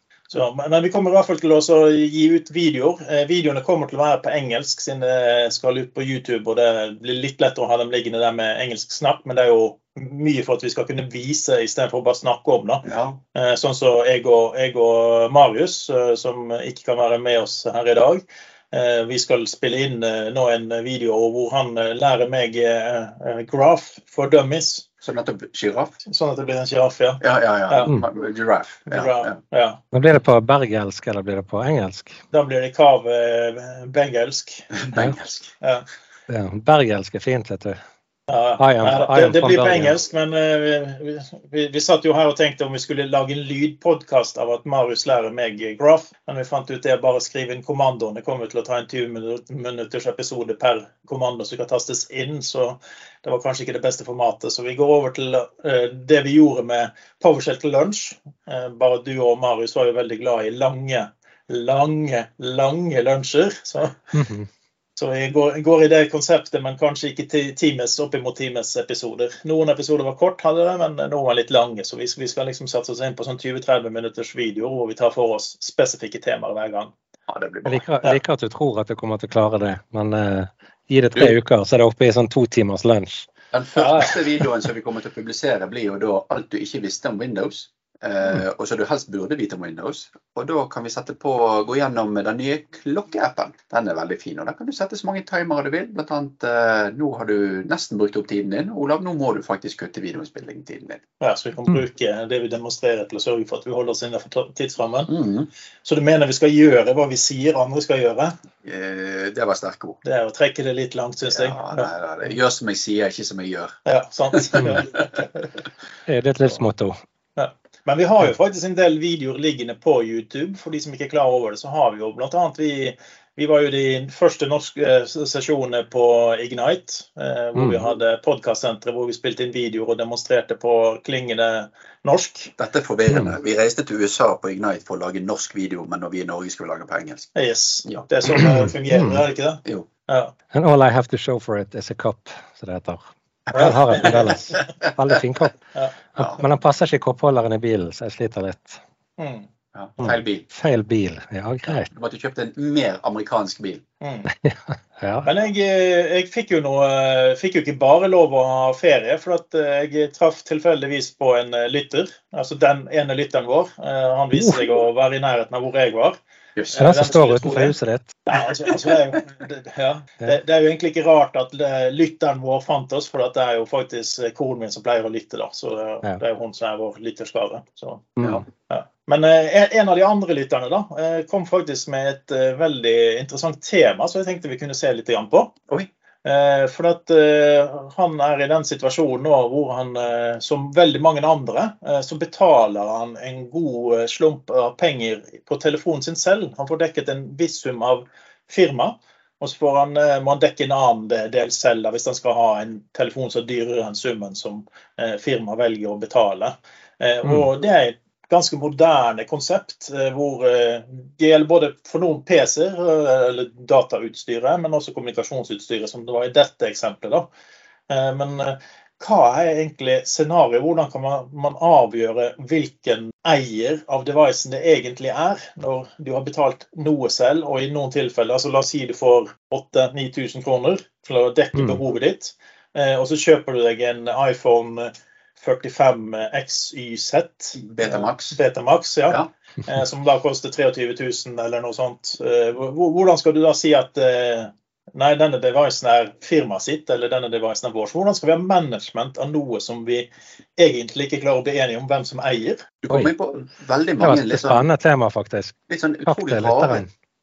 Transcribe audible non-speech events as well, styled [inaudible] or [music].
Så, men vi kommer i hvert fall til å gi ut videoer. Eh, videoene kommer til å være på engelsk, siden det skal ut på YouTube. og Det blir litt lettere å ha dem liggende der med engelsk snakk, men det er jo mye for at vi skal kunne vise istedenfor bare snakke om. da. Ja. Eh, sånn som jeg og, jeg og Marius, eh, som ikke kan være med oss her i dag. Eh, vi skal spille inn eh, nå en video hvor han eh, lærer meg graph for dummies, Så nettopp sjiraff? sånn at det blir en sjiraff. Ja. Ja, ja, ja. Ja. Giraffe. Ja, ja. Ja. Men blir det på bergelsk eller blir det på engelsk? Da blir det kav bengelsk. [laughs] bengelsk. Ja. Ja, bergelsk er fint, vet du. Ja, I am- I det, am det from blir på engelsk, men eh, vi, vi, vi satt jo her og tenkte om vi skulle lage en lydpodkast av at Marius lærer meg graph, men vi fant ut det er bare å skrive inn kommandoen. Det kommer til å ta en 20 minut- minutters episode per kommando som kan tastes inn, så det var kanskje ikke det beste formatet. Så vi går over til eh, det vi gjorde med PowerShell til lunsj. Eh, bare du og Marius var jo veldig glad i lange, lange, lange lunsjer. Så Mhm. Så jeg går, går i det konseptet, men kanskje ikke times, times oppimot times episoder. Noen episoder var kort, hadde det, men noen var litt lange. Så vi, vi skal liksom satse oss inn på sånn 20-30 minutters videoer hvor vi tar for oss spesifikke temaer hver gang. Ja, det blir Jeg liker, jeg liker at du tror at du kommer til å klare det, men uh, gi det tre uker, så er det oppe i sånn to timers lunsj. Den første videoen som vi kommer til å publisere, blir jo da alt du ikke visste om Windows. Eh, og så du helst burde vite om Windows. Og da kan vi sette på gå gjennom den nye klokkeappen. Den er veldig fin. og Der kan du sette så mange timere du vil. Blant annet uh, nå har du nesten brukt opp tiden din. Olav, nå må du faktisk kutte videoinnspillingstiden din. Ja, Så vi kan bruke det vi demonstrerer til å sørge for at vi holder oss innenfor tidsrammen. Mm. Så du mener vi skal gjøre hva vi sier andre skal gjøre? Uh, det var sterke ord. Det er å trekke det litt langt, syns jeg. Ja, nei, nei, nei. Gjør som jeg sier, ikke som jeg gjør. Ja, sant. [laughs] Det er et livsmotto. Men vi har jo faktisk en del videoer liggende på YouTube. For de som ikke er klar over det, så har vi jo annet vi, vi var jo de første norske eh, sesjonene på Ignite, eh, hvor Mm. vi hadde podkastsenteret hvor vi spilte inn videoer og demonstrerte på klingende norsk. Dette er forvirrende. Vi reiste til USA på Ignite for å lage norsk video, men når vi i Norge skulle lage på engelsk. Yes. Ja. Det er sånn det fungerer, er det ikke det? Jo. Ja. And all I have to show for it is a cup, som det heter. Den har jeg fremdeles. [laughs] Veldig fin kopp. Men den passer ikke i koppholderen i bilen, så jeg sliter litt. Mm. Ja. Feil bil. Feil bil. Ja, greit. Du måtte kjøpt en mer amerikansk bil. Mm. [laughs] Ja. Men jeg, eh, jeg fikk jo noe Fikk jo ikke bare lov å ha ferie, for at eh, jeg traff tilfeldigvis på en eh, lytter. Altså den ene lytteren vår. Eh, Han viste seg å være i nærheten av hvor jeg var. Er det er den som står utenfor huset ditt? Ja, altså, altså, det, er jo, det, ja. det, det er jo egentlig ikke rart at lytteren vår fant oss, for det er jo faktisk eh, konen min som pleier å lytte. da, så Det, Ja. det er jo hun som er vår lytterskare. Så, Mm. ja. Men eh, en- av de andre lytterne da, eh, kom faktisk med et eh, veldig interessant tema, så jeg tenkte vi kunne se litt grann på. Oi. Eh, For at eh, han er i den situasjonen nå hvor han, eh, som veldig mange andre, så betaler han en god slump av penger på telefonen sin selv. Han får dekket en viss sum av firma, og så får han, må han dekke en annen del selv da, hvis han skal ha en telefon som er dyrere enn summen som firmaet velger å betale. Eh, Og det er ganske moderne konsept, eh, hvor eh, det gjelder både for noen PC-er, eh, eller datautstyret, men også kommunikasjonsutstyret, som det var i dette eksempelet. da. Men hva er egentlig scenarioet? Hvordan kan man, man avgjøre hvilken eier av devicen det egentlig er, når du har betalt noe selv, og i noen tilfeller, altså la oss si du får 8000-9000 kroner for å dekke Mm. behovet ditt, og så kjøper du deg en iPhone 45 XYZ. Betamax. Betamax, ja. Ja. Eh, Som da koster 23 000 eller noe sånt. Eh, Hvordan skal du da si at eh, nei, denne devicen er firmaet sitt, eller denne devicen er vår? Hvordan skal vi ha management av noe som vi egentlig ikke klarer å bli enige om hvem som eier? Du kommer inn på veldig Det var mange et litt sånn, spennende tema, faktisk. litt sånn utrolig rare